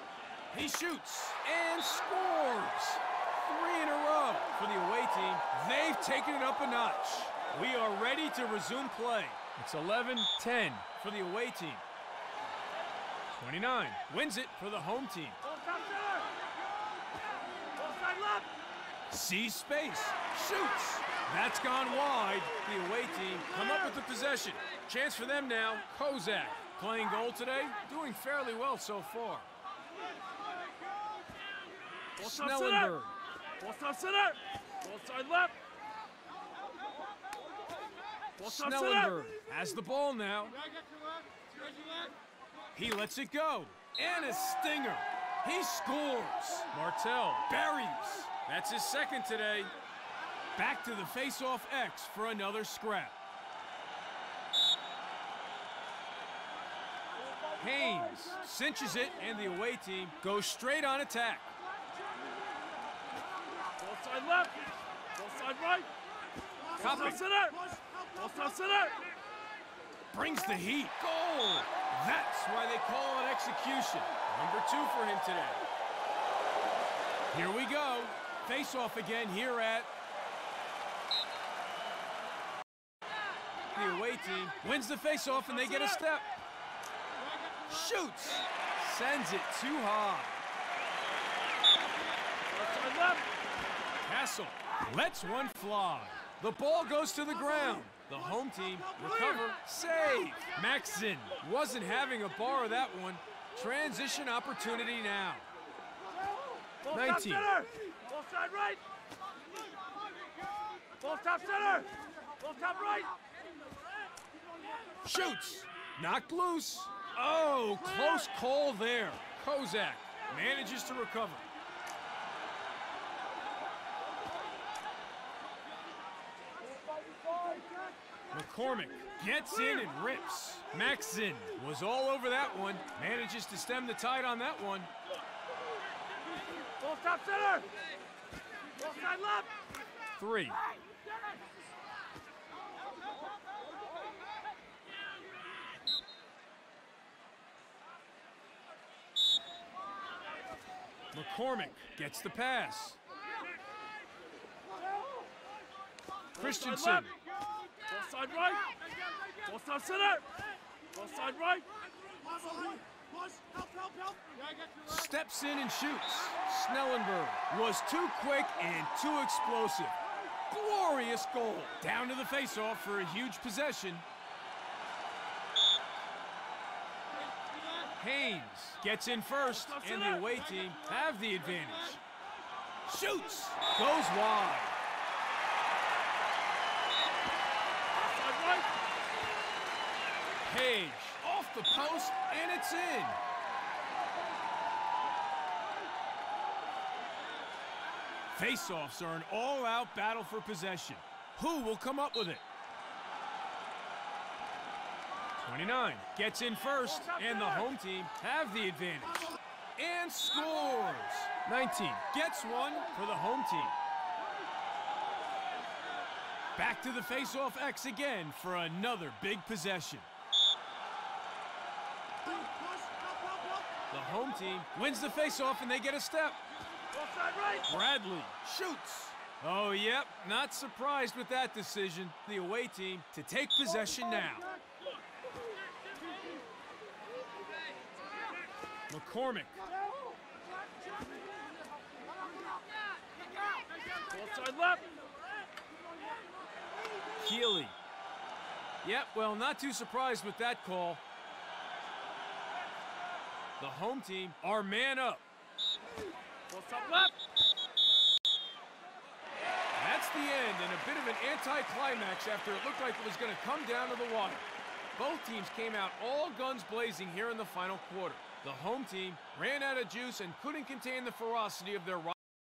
He shoots and scores. Three in a row for the away team. They've taken it up a notch. We are ready to resume play. It's 11-10 for the away team. 29 wins it for the home team. Ball top center. Ball side left. Sees space, shoots. That's gone wide. The away team come up with the possession. Chance for them now. Kozak playing goal today, doing fairly well so far. Ball top center. Snellenberg Ball top center. Ball side left. Ball. Snellenberg has the ball now. He lets it go. And a stinger. He scores. Martel buries. That's his second today. Back to the face-off X for another scrap. Haynes cinches it, and the away team goes straight on attack. Ball side left. Ball side right. Ball Cupping top center. Ball top center. brings the heat. Goal! That's why they call it execution. Number two for him today. Here we go. Face off again here at the away team. Wins the face off and they get a step. Shoots. Sends it too high. Castle lets one fly. The ball goes to the ground. The home team recover, save. Maxson wasn't having a bar of that one. Transition opportunity now. 19. top. Ball side right. Ball top center. Ball top right. Shoots. Knocked loose. Oh, close call there. Kozak manages to recover. McCormick gets in and rips. Maxson was all over that one. Manages to stem the tide on that one. Ball top center. Ball side left. Three. McCormick gets the pass. Christensen Ball side right. Ball top center. Ball side right. steps in and shoots. Snellenberg was too quick and too explosive. Glorious goal. Down to the faceoff for a huge possession. Haynes gets in first, and the away team have the advantage. Shoots. Goes wide. Page off the post, and it's in. Face-offs are an all-out battle for possession. Who will come up with it? 29 gets in first, oh, and the home team have the advantage. And scores! 19 gets one for the home team. Back to the face-off X again for another big possession. The home team wins the face-off and they get a step. Ball side right. Bradley shoots. Oh, yep, not surprised with that decision. The away team to take possession now. McCormick Ball side left. Keeley. Yep, well, not too surprised with that call. The home team are man up. Top left. That's the end and a bit of an anticlimax after it looked like it was going to come down to the wire. Both teams came out all guns blazing here in the final quarter. The home team ran out of juice and couldn't contain the ferocity of their rival.